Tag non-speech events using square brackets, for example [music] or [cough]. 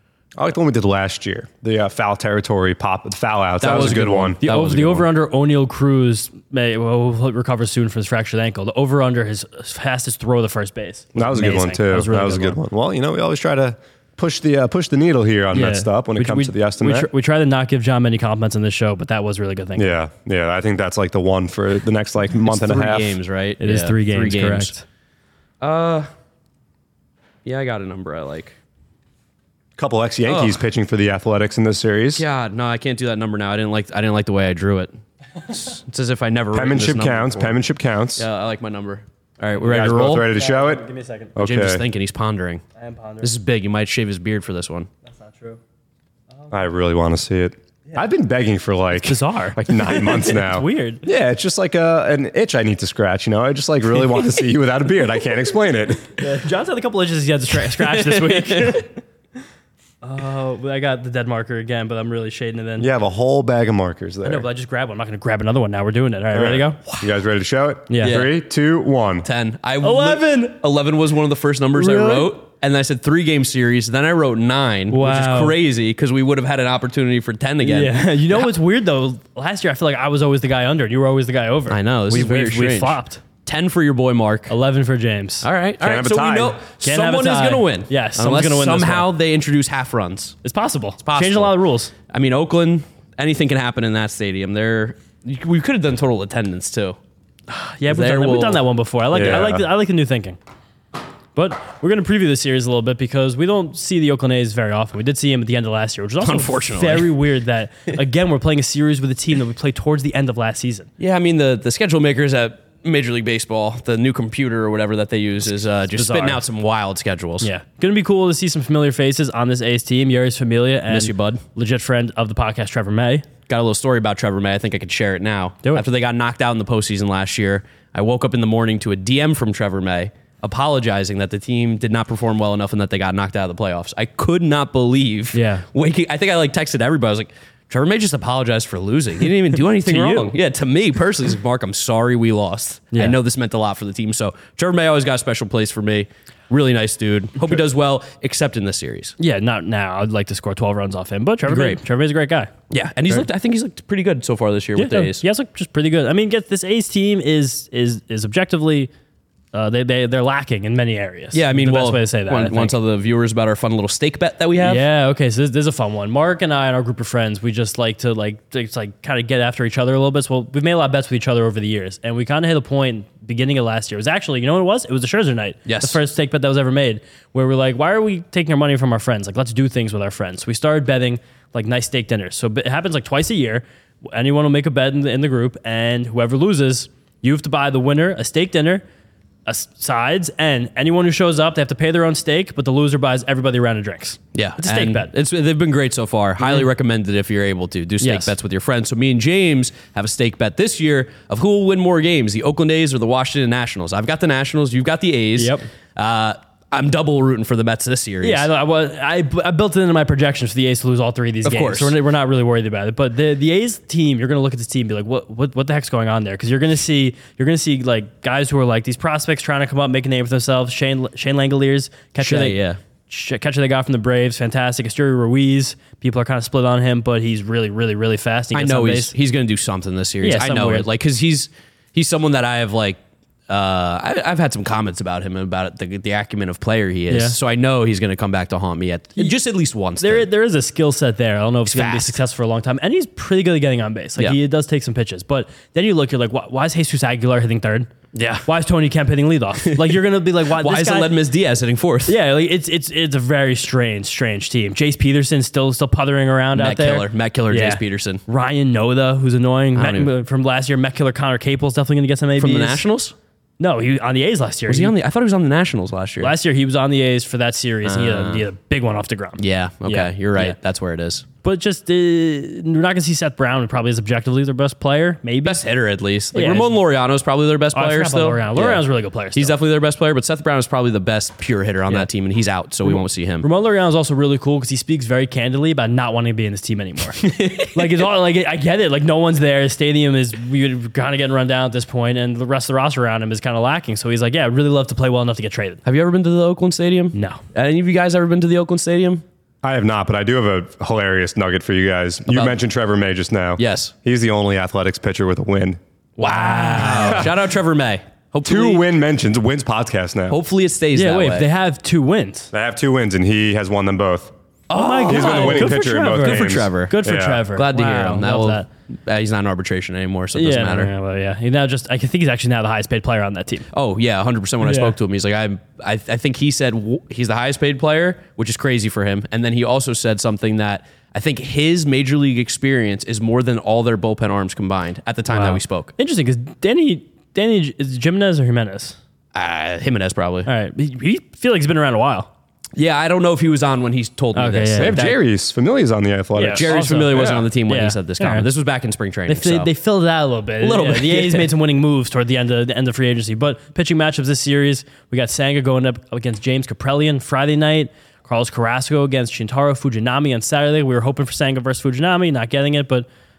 I like the one we did last year. The uh, foul territory pop, the foul outs. That, was, a good one. The, That was over, a the good over under O'Neal Cruz may well recover soon from his fractured ankle. The over under his fastest throw to first base. That was a good Amazing. one too. That was, really a good one. Well, you know, we always try to push the uh, push the needle here on Yeah. that stuff when it We- comes we- to the estimate. We, tr- we try to not give John many compliments on this show, but that was really good thing. yeah, yeah. I think that's like the one for the next like month and a three half. games, right? It is three games, correct. Yeah, I got a number I like. Couple ex Yankees pitching for the Athletics in this series. God, no, I can't do that number now. I didn't like. I didn't like the way I drew [laughs] it. It's, it's as if I never. written this Penmanship number counts. before. Penmanship counts. Yeah, I like my number. All right, we're ready Guys, to both roll. ready to show it. Give me a second. Okay. James is thinking. He's pondering. I am pondering. This is big. You might shave his beard for this one. That's not true. I really want to see it. I've been begging for like bizarre. like nine months Oh. now. weird. Yeah, it's just like a, an itch I need to scratch. You know, I just like really want to see you without a beard. I can't explain it. John's had a couple inches he had to [laughs] stra- scratch this week. Oh, but I got the dead marker again, but I'm really shading it in. You have a whole bag of markers there. No, but I just grabbed one. I'm not going to grab another one now. We're doing it. All right, ready to go? You guys ready to show it? Yeah. Yeah. Three, two, one. Ten. I Eleven! Eleven was one of the first numbers I wrote. And then I said three game series. Then I wrote nine, which Wow. is crazy because we would have had an opportunity for ten again. Yeah. [laughs] You know what's weird, though? Last year, I feel like I was always the guy under and you were always the guy over. I know. This we, is very we, we strange. flopped. [laughs] Ten for your boy Mark. 11 for James. All right, all right. have a so tie. we know Can't have a someone is tie. going to win. Yeah, someone's Unless gonna win this Somehow one. they introduce half runs. It's possible. It's possible. Change a lot of rules. I mean, Oakland, anything can happen in that stadium. There, we could have done total attendance too. Yeah, we've There done, that- will- we've done that one before. I like I like Yeah. the, I like the new thinking. But we're going to preview the series a little bit because we don't see the Oakland A's very often. We did see him at the end of last year, which is also Unfortunately. very weird that [laughs] again we're playing a series with a team that we played towards the end of last season. Yeah, I mean the the schedule makers at Major League Baseball, the new computer or whatever that they use is uh, just bizarre. spitting out some wild schedules. Yeah, going to be cool to see some familiar faces on this A's team. Yuri's familia and Miss you, bud. legit friend of the podcast, Trevor May. Got a little story about Trevor May. I think I could share it now. Do it. After they got knocked out in the postseason last year, I woke up in the morning to a DM from Trevor May apologizing that the team did not perform well enough and that they got knocked out of the playoffs. I could not believe. Yeah. Waking, I think I like texted everybody. I was like, Trevor May just apologized for losing. He didn't even [laughs] do anything To you. wrong. Yeah, to me personally, he's like, Mark, I'm sorry we lost. Yeah. I know this meant a lot for the team. So Trevor May always got a special place for me. Really nice dude. Hope he does well, except in this series. Yeah, not now. I'd like to score twelve runs off him, but Trevor Great. May, Trevor May's a great guy. Yeah, and he's looked. I think he's looked pretty good so far this year with yeah, the A's. Yeah, it's like just pretty good. I mean, get this A's team is is is objectively uh, they they they're lacking in many areas. Yeah, I mean, the well, best way to say that. I Want, think. want to tell the viewers about our fun little stake bet that we have? yeah, okay. So this, this is a fun one. Mark and I and our group of friends, we just like to like just like kind of get after each other a little bit. So well, we've made a lot of bets with each other over the years, and we kind of hit a point beginning of last year. It was actually, you know what it was? It was the Scherzer night. Yes. the first stake bet that was ever made, where we're like, why are we taking our money from our friends? Like, let's do things with our friends. So we started betting like nice steak dinners. So it happens like twice a year. Anyone will make a bet in the, in the group, and whoever loses, you have to buy the winner a steak dinner a s- sides, and anyone who shows up, they have to pay their own steak, but the loser buys everybody a round of drinks. yeah. It's a steak and bet. Mm-hmm. It's they've been great so far. Highly recommended if you're able to do stake Yes. bets with your friends. So me and James have a stake bet this year of who will win more games, the Oakland A's or the Washington Nationals. I've got the Nationals. You've got the A's. Yep. Uh, I'm double rooting for the Mets this series. yeah, I, I, was- I, I built it into my projections for the A's to lose all three of these games. course. So we're, we're not really worried about it. But the, the A's team, you're going to look at this team and be like, what, what, what the heck's going on there? Because you're going to see you're going to see like guys who are like these prospects trying to come up, make a name for themselves. Shane Shane Langoliers, Shea, catcher, they, yeah. sh- catcher they got from the Braves, fantastic. Asturi Ruiz, people are kind of split on him, but he's really, really, really fast. He I gets know on he's base. he's going to do something this series. Yeah, I something know weird. it. Like because he's he's someone that I have like. Uh, I, I've had some comments about him and about the, the acumen of player he is, Yeah. so I know he's going to come back to haunt me at just at least once. There, there is a skill set there. I don't know if it's going to be fast. successful for a long time. And he's pretty good at getting on base. Like Yeah. he does take some pitches, but then you look, you're like, why, why is Jesus Aguilar hitting third? Yeah. Why is Tony Kemp hitting [laughs] leadoff? Like you're going to be like, why, Why this is guy- Aledmus Diaz hitting fourth? Yeah, like it's it's it's a very strange, strange team. Jace Peterson still still puttering around Matt out there. Keller. Matt Keller, Jace Peterson. Ryan Noda, who's annoying Matt- even- from last year. Matt Keller, Connor Capel's definitely going to get some ABs. from the Nationals. No, he was on the A's last year. Was he on the? I thought he was on the Nationals last year. last year? He was on the A's for that series. and he, had a, he had a Uh. big one off the ground. yeah. Okay, Yeah, you're right. yeah. That's where it is. But just uh, we're not going to see Seth Brown probably as objectively their best player. Maybe Best hitter at least. Like Yeah. Ramon Loriano is probably their best Oh, I player forgot still. about Loriano. Yeah. Loriano's a really good player. Still. He's definitely their best player, but Seth Brown is probably the best pure hitter on Yeah. that team, and he's out, so we won't see him. Ramon Loriano is also really cool because he speaks very candidly about not wanting to be in this team anymore. [laughs] like it's all like I get it. Like no one's there. The stadium is we're kind of getting run down at this point, and the rest of the roster around him is kind of lacking. So he's like, yeah, I'd really love to play well enough to get traded. Have you ever been to the Oakland Stadium? No. Any of you guys ever been to the Oakland Stadium? I have not, but I do have a hilarious nugget for you guys. you About- mentioned Trevor May just now. Yes. He's the only athletics pitcher with a win. Wow. Shout out Trevor May. Hopefully, Two win mentions, wins podcast now. Oh. Hopefully it stays Yeah, that wait, way. they have two wins. They have two wins, and he has won them both. Oh my god. He's been a winning Good for pitcher in both Trevor. games. for Trevor. Good for Yeah. Trevor. Glad to hear Wow, him. That love will. that. Uh, he's not in arbitration anymore, so it Yeah, doesn't matter. no, no, well, yeah. He now just I think he's actually now the highest paid player on that team. Oh yeah, 100. percent When I Yeah. spoke to him, he's like, I, I, I think he said w- he's the highest paid player, which is crazy for him. And then he also said something that I think his major league experience is more than all their bullpen arms combined at the time that we spoke. Interesting because Danny Danny is it Jimenez or Jimenez? Uh, Jimenez probably. All right, he, he feel like he's been around a while. Yeah, I don't know if he was on when he told me Okay, this. yeah. They have That- Jerry's. Familia's on the athletics. Yeah. Jerry's Also- familiar wasn't yeah. on the team when Yeah. he said this Yeah. comment. This was back in spring training. They, fi- so. they filled it out a little bit. A little bit, [laughs] The A's yeah. made some winning moves toward the end of the end of free agency. But pitching matchups this series, we got Sanga going up against James Caprellian Friday night. Carlos Carrasco against Shintaro Fujinami on Saturday. We were hoping for Sanga versus Fujinami, not getting it, but